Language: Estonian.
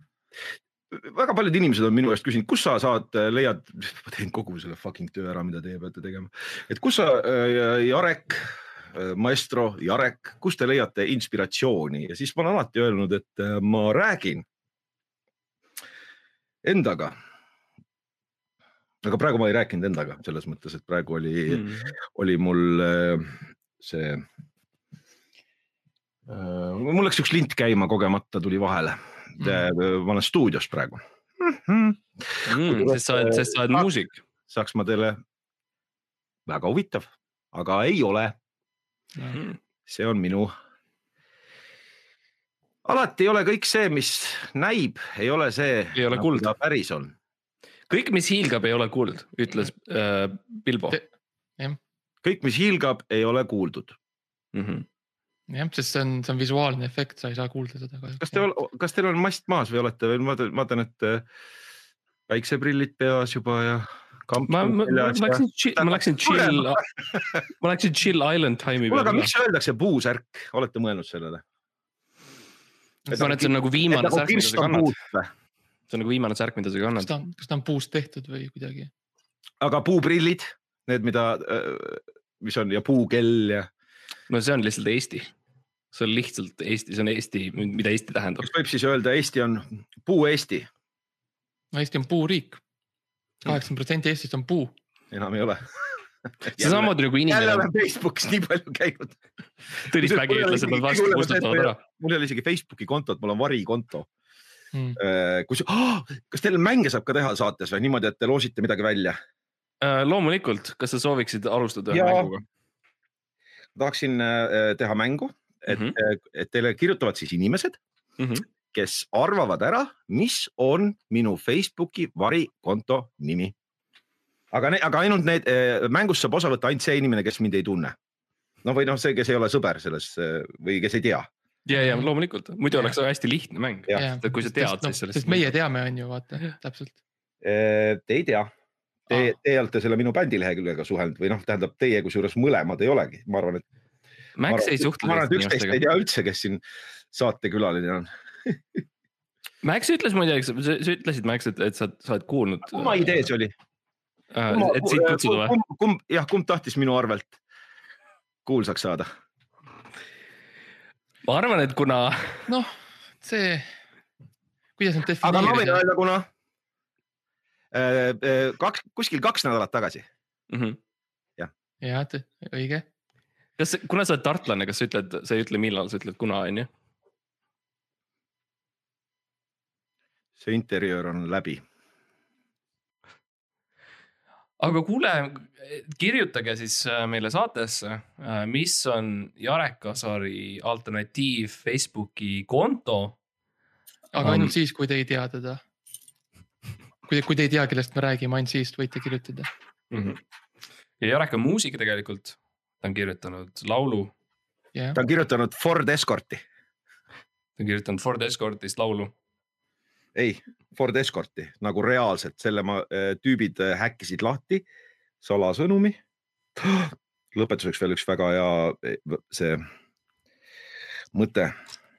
väga paljud inimesed on minu käest küsinud , kus sa saad , leiad , ma teen kogu selle fucking töö ära , mida teie peate tegema . et kus sa , Jarek , maestro Jarek , kust te leiate inspiratsiooni ja siis ma olen alati öelnud , et äh, ma räägin endaga aga praegu ma ei rääkinud endaga selles mõttes , et praegu oli mm , -hmm. oli mul äh, see . mul läks üks lint käima kogemata , tuli vahele mm. . ma olen stuudios praegu mm . -hmm. sest sa oled , sest sa oled Ah. muusik . saaks ma teile , väga huvitav , aga ei ole , Mhm. see on minu . alati ei ole kõik see , mis näib , ei ole see . Ei ole kuld. päris on , kõik , mis hiilgab , ei ole kuld , ütles äh, Bilbo Te- . kõik , mis hiilgab , ei ole kuuldud . jah , sest see on , see on visuaalne efekt , sa ei saa kuulda seda kas te , kas teil on mast maas või olete veel , ma vaatan- vaatan , et äh, päikseprillid peas juba ja . ma , ma läksin , ma läksin chill , ma läksin chill island time'i kuule , aga peale . miks öeldakse puusärk , olete mõelnud sellele ? ma arvan , et see on nagu viimane särk , mida sa kannad . aga see on nagu viimane särk , mida sa kas kannad . ta on , kas ta on puust tehtud või kuidagi ? puuprillid , need , mida , mis on ja puukell ja , no see on lihtsalt Eesti . see on lihtsalt Eesti , see on Eesti , mida Eesti tähendab . kas võib siis öelda , Eesti on puu-Eesti , no Eesti on puuriik . Mm. kaheksakümmend protsenti Eestist on puu . enam ei ole . see samamoodi nagu jälle inimene , olen Facebookis nii palju käinud , Tõnis Mägi ütles , et nad varsti kustutavad ära . mul ei ole isegi Facebooki kontot , mul on varikonto , Mm. kus oh, , kas teil mänge saab ka teha saates või niimoodi , et te loosite midagi välja ? Äh, loomulikult , kas sa sooviksid alustada Jaa. mänguga ? tahaksin äh, teha mängu , et mm , Mhm. -hmm. et teile kirjutavad siis inimesed mm , Mhm. -hmm. kes arvavad ära , mis on minu Facebooki varikonto nimi . aga , aga ainult need äh, , mängust saab osa võtta ainult see inimene , kes mind ei tunne . no või noh , see , kes ei ole sõber selles äh, või kes ei tea ja , ja loomulikult , muidu oleks väga hästi lihtne mäng . Jah. kui sa tead , siis sellest . sest meie teame , on ju , vaata , täpselt . Äh, Te ei tea . Te , Ah. te olete selle minu bändi leheküljega suhelnud või noh , tähendab teie kusjuures mõlemad ei olegi , ma arvan , et . Max ei suhtle ma arvan , et teiste üksteist ei inimestega . tea üldse , kes siin saatekülaline on . Max ütles muide , eks sa, sa ütlesid , Max , et , et sa , sa oled kuulnud . kumma idee see oli ? et sind Äh, kutsuda või ? kumb , kumb , jah , kumb tahtis minu arvelt kuulsaks saada ? ma arvan , et kuna noh , see , kuidas nüüd aga ma võin defineerida , öelda , kuna äh, äh, kaks , kuskil kaks nädalat tagasi . mm . -hmm jah , õige . kas , kuna sa oled tartlane , kas sa ütled , sa ei ütle , millal , sa ütled kuna , on ju ? see interjöör on läbi . aga kuule , kirjutage siis äh, meile saatesse , mis on Jarek Kasari alternatiiv Facebooki konto . aga ainult siis , kui te ei tea teda . kui , kui te ei tea , kellest me räägime , ainult siis võite kirjutada . Mhm. ja Jarek on muusik tegelikult , ta on kirjutanud laulu , jah , ta on kirjutanud Ford Escorti , ta on kirjutanud Ford Escortist laulu . ei Ford Escorti nagu reaalselt , selle ma , tüübid äh, häkkisid lahti salasõnumi . lõpetuseks veel üks väga hea eh, see mõte ,